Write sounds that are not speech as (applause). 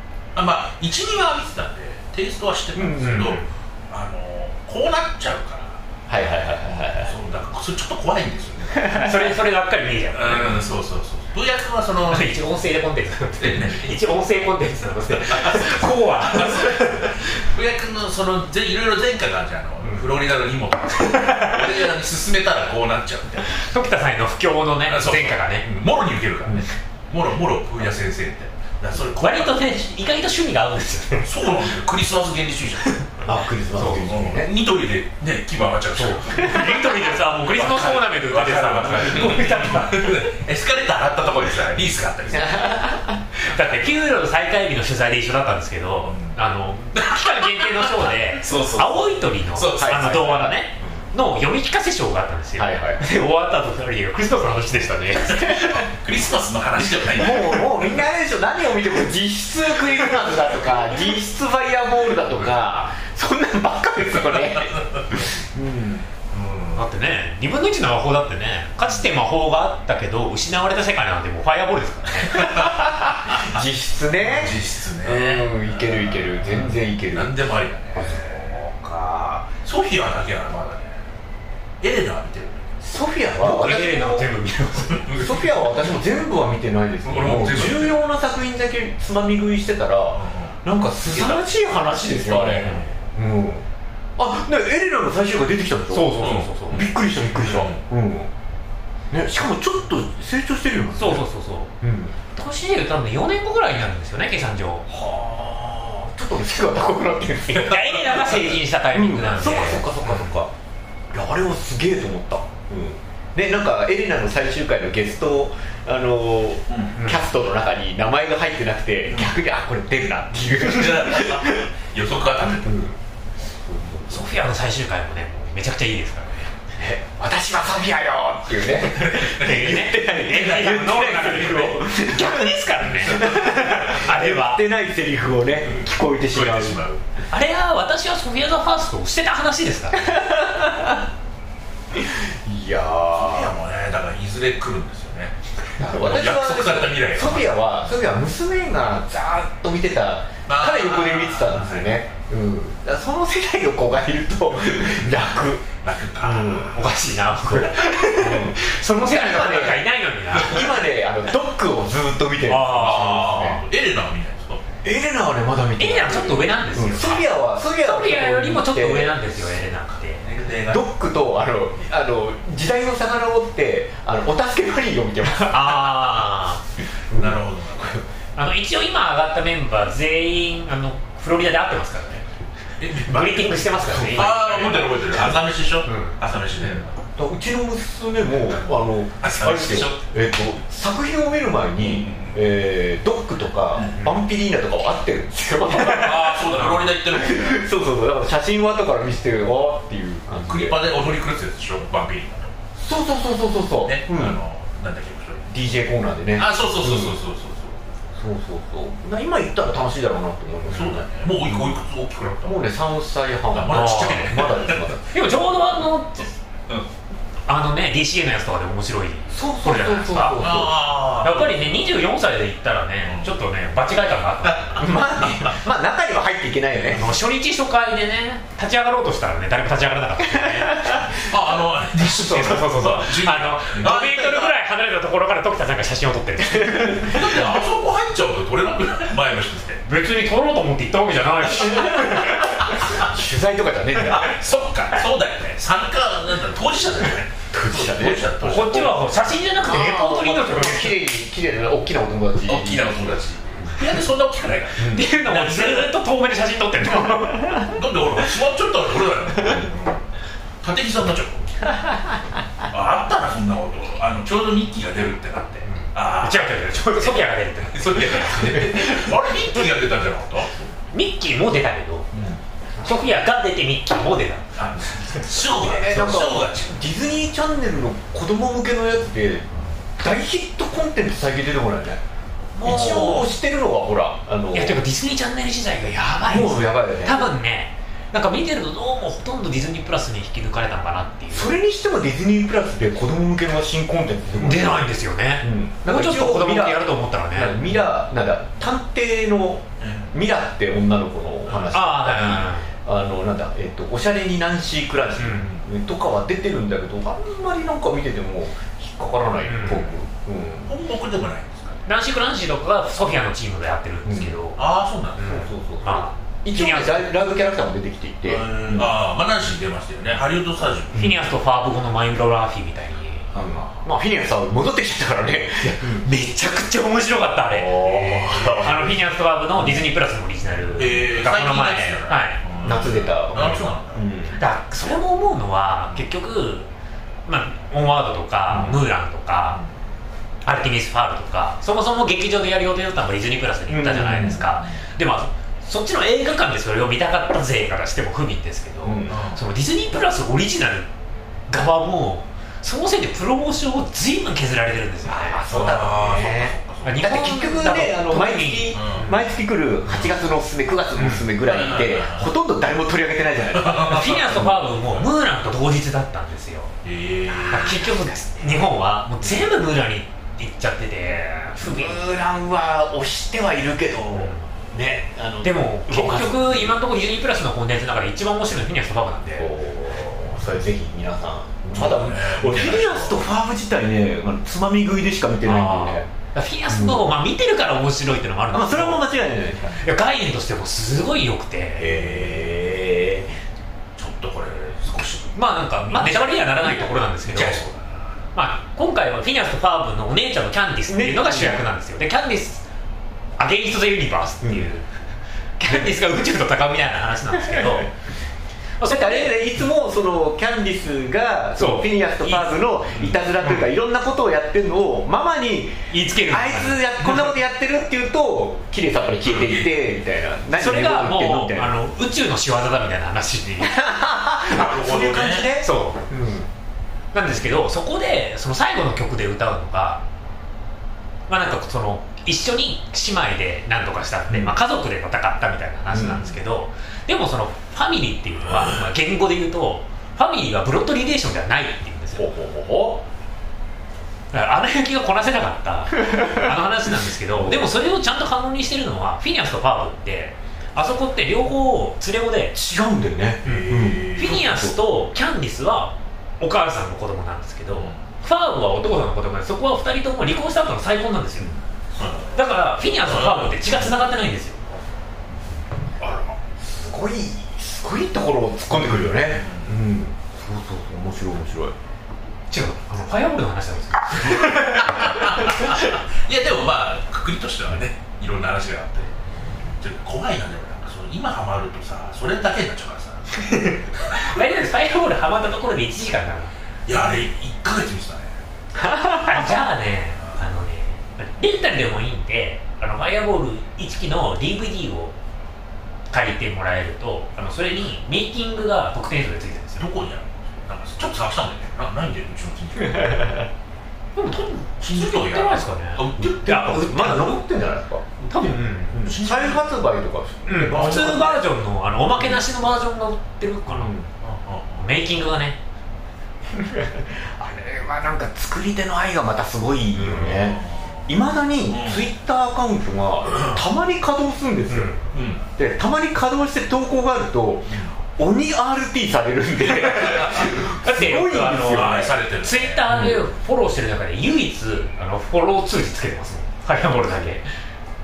あまあ12は見てたんでテイストは知ってたんですけど、うんうんうんあのこうなっちゃうからはいはいはいはいはいそうだからそれちょっと怖いんですよねそれそれがっかり見えちゃううんそうそうそう文也君はその (laughs) 一応音声コンテンツなんでえね (laughs) 一応音声コンテンツなの (laughs) でこうは文也君のそのぜいろいろ前科があるじゃんあの、フロリダの荷物俺が進めたらこうなっちゃうみたい時田さんへの不況のねな前科がねうんもろに受けるからねもろもろ文也先生ってだからそれ怖い割とね意外と趣味が合うんですよねそうなんだよクリスマス原理主義者あクリスマスクリスマスねニトリでね牙上がっちゃうそうニトリでさもうクリスマスオーナメントでてさゴミだった (laughs) エスカレーター上がったところにさリースがあったりさだって給料の再開日の取材で一緒だったんですけど、うあの期間限定のショーでそうそう青い鳥のそうそうあの動画だねの読み聞かせショーがあったんですよ、はいはいで終わった後二人がクリスマスの話でしたねクリスマスの話じゃないんだよもうもうみんなあれでしょ何を見ても実質クリスマスだとか実質ファイアボールだとかそんなんばっかですよねうんだってね2分の1の魔法だってねかつて魔法があったけど失われた世界なんてもうファイアボールですからね実質ね実質ねうんいけるいける全然いける何でもありだねそうかソフィアだけはまだねエレナは見てるソフィアはエレナを全部見れますソフィアは私も全部は見てないですけど俺ももう全部重要な作品だけつまみ食いしてたらなんかすさまじい話ですよあれうんあねエレナの最終回出てきたんでしょそうそうそうそうそうびっくりしたびっくりしたうんねしかもちょっと成長してるよねそうそうそうそううん年で言うと多分4年後ぐらいになるんですよね計算上はあとすぐ男になってるんですよやエレナが成人したタイミングなんで、そっかそっかそっかそっかいやあれはすげえと思った、でなんかエレナの最終回のゲストあのーうんキャストの中に名前が入ってなくて、逆にあこれ出るなって (laughs) いう、予測が立てたソフィアの最終回もねもうめちゃくちゃいいですからねね私はソフィアよっていうね言ってない言ってない脳の中で逆ですからねあれ言っはてないセリフをね、聞こえてし聞こまえうてしまうあれは私はソフィア・ザ・ファーストを捨てた話ですからねいやいやーもうねだからいずれ来るんですよね私約束されたは未来がソフィアはソフィアは娘がざーっと見てたあーから横で見てたんですよね、うん、だからその世代の子がいると (laughs) 楽楽か、おかしいなこれその世代の今子なんかがいないのにな今ねあのドックをずーっと見てるああエレナは見ないんですかエレナはねまだ見てエレナはちょっと上なんですよ、うんソフィアはソフィアはソフィアよりもちょっと上なんですよエレナってドックとあのあの時代を遡ってあのお助けマリーを見てますあなるほどああの一応今上がったメンバー全員あのフロリダで会ってますからねえグリーティングしてますからね今ああ覚えてる覚えてる朝飯でしょ、ん朝飯で、だからうちの娘も (laughs) あのああれですよそうえっと作品を見る前に、うんえードックとか、うんバンピリーナとかを会ってるんですよああ (laughs) そうだフロリダ行ってるも (laughs) んねそうそうそうだから写真は後から見せてるわーっていう感じでクリパで踊り狂ってたやつでしょバンピーリーナそうそうそうそうそうそう、とね、うんあのなんだっけこれ DJ コーナーでねあそうそうそうそうそうそそううそうそうな今行ったら楽しいだろうなと思いますそうだねもうおいくつ大きくなったもうね3歳半あまだちっちゃいねまだですまだでもちょうどあのうんあのね DCA のやつとかで面白いそうそそううじそゃないですかうそうそうあやっぱりね24歳で行ったらね、うんちょっとね場違い感があったまあねまあ中には入っていけないよあねの初日初回でね立ち上がろうとしたらね誰も立ち上がらなかったっていうねああのそうそう (laughs) そうそう (laughs) (laughs) あの5あメートルぐらい離れたところから時田さんが写真を撮って (laughs) るだってあそこ入っちゃうと取れなくない前の人って (laughs) 別に撮ろうと思って行ったわけじゃない (laughs) し取材とかじゃねえんだよあそっかそうだよね参加なんだ当事者だよね当事者ね当事者当事こっちは写真じゃなくてレポートになってるわけです綺 (laughs) よ麗に綺麗な大きなお友達者大きなお友達いやでそんな大きくないかっていうのをずーっと遠目で写真撮ってるの (laughs) らだってほら座っちゃったら俺だよ縦膝になっちゃうああったなそんなことあのちょうどミッキーが出るってなってああ違う違う違うちょうどソフィアが出るってそれであれミッキーが出たんじゃなかったミッキーも出たけどソフィアが出てミッキーも出たあショーえーなんがかショーがディズニーチャンネルの子供向けのやつで大ヒットコンテンツ最近出てこないねもう一応推してるのはほらあのいやでもディズニーチャンネル時代がやばいですもうやばいよね多分ねなんか見てるとどうもほとんどディズニープラスに引き抜かれたのかなっていうそれにしてもディズニープラスで子供向けの新コンテンツ出てこ出いないんですよね、うんもうちょっと子供向けやると思ったらね、ミラなんだ探偵のミラって女の子のお話ああのなんだ、えっとおしゃれにナンシー・クランシーとかは出てるんだけど、あんまりなんか見てても引っかからないうんっぽく、うん本国でもないんですかねあランシー・クランシーとかがソフィアのチームでやってるんですけど、ああそうなんだうんそうそうそうまあ一応ねフィニアスライライブキャラクターも出てきていて、うんああマナンシー出ましたよねハリウッドスタジフィニアスとファーブ語のマイムロラーフィーみたいに、あのまあフィニアスさん戻ってきたからね、めちゃくちゃ面白かったあれ (laughs) おーあのフィニアスとファーブのディズニープラスのオリジナルオええが最この近の前、やつだはいねうん夏出た、あそうなんだうんだそれも思うのは結局、まあ、オンワードとか、うんムーランとか、アルティミス・ファールとかそもそも劇場でやる予定だったのがディズニープラスに行ったじゃないですか、でまあそっちの映画館でそれを見たかった勢からしても不憫ですけど、うんそのディズニープラスオリジナル側もそのせいでプロモーションを随分削られてるんですよねあそうだろうねあ日だっ本て結局だとねあの特毎に月、うん毎月来る8月のおすすめ9月のおすすめぐらいで、うんほとんど誰も取り上げてないじゃないですかフィニアスとファーブもムーランと同日だったんですよええだから結局日本はもう全部ムーランに行っちゃってて不ム憫ーランは押してはいるけど、ねあのでも結動かず局今のところディズニープラスのコンテンツの中で一番面白いのはフィニアスとファーブなんでおーそれぜひ皆さんまだそうね俺フィニアスとファーム自体ねあのつまみ食いでしか見てないんでねだからフィニアスの、まあ、見てるから面白いっていうのもあるんであすけそれど、はもう間違いないじゃないですかいや概念としてもすごい良くてへちょっとこれ少しまあなんか、まあ、ネタバレにはならないところなんですけどじゃあそうだまあ、今回はフィニアスとファーブのお姉ちゃんのキャンディスっていうのが主役なんですよ、でキャンディス「アゲインスト・ザ・ユニバース」っていう、キャいつか宇宙と高みたいな話なんです (laughs) けどまあそだこってあでれねいつもそのキャンディスがそそうのフィニアスとパーズのいたずらというかいろんなことをやってるのをママに言いつけるあいつやこんなことやってるって言うと綺麗さっぱり消えていってみたいな何それが寝坊もってうみたあいなの宇宙の仕業だみたいな話になるそほういうど感じねね、そうなんですけ (laughs) どそこでその最後の曲で歌うのがまあなんかその一緒に姉妹で何とかしたって、うんまあ、家族で戦ったみたいな話なんですけど、でもそのファミリーっていうのは、まあ、言語で言うとファミリーはブロッドリレーションではないっていうんですよほうほうほだからアナ雪がこなせなかった (laughs) あの話なんですけどでもそれをちゃんと可能にしてるのはフィニアスとパーブってあそこって両方連れ子でう違うんだよねえフィニアスとキャンディスはお母さんの子供なんですけど、ファーブはお父さんの子供でそこは2人とも離婚した後の再婚なんですよだからフィニアスとファーブって血がつながってないんですよあすごいすごいところを突っ込んでくるよねうんそうそうそう面白い面白い違うあのファイアボールの話なんですよらいやでもまあくくりとしてはねいろんな話があってちょっと怖いなでもなんかその今ハマるとさそれだけになっちゃうからさ大丈夫ですファイアボールハマったところで1時間 (laughs) だいやあれ1ヶ月見てたねからあじゃあねあのねレンタルでもいいんであのファイアボール1期の DVD を借りてもらえるとあのそれにメイキングが特典賞でついてるんですよどこにあるのなんかちょっと探したんだよねなないんだようちの近所にでも多分近所売ってないですかねあ売ってるってやまだ残ってんじゃないですか多分、うん再発売とかうん、普通バージョンのあのおまけなしのバージョンが売ってるかな、メイキングがねあれはなんか作り手の愛がまたすごいよねいまだにツイッターアカウントがたまに稼働するんですよ、うんうんでたまに稼働して投稿があると鬼 RT される (laughs) んでだってすごいですよああの愛されてるツイッターでフォローしてる中で唯一あのフォロー通知つけてますもんファイアボールだけ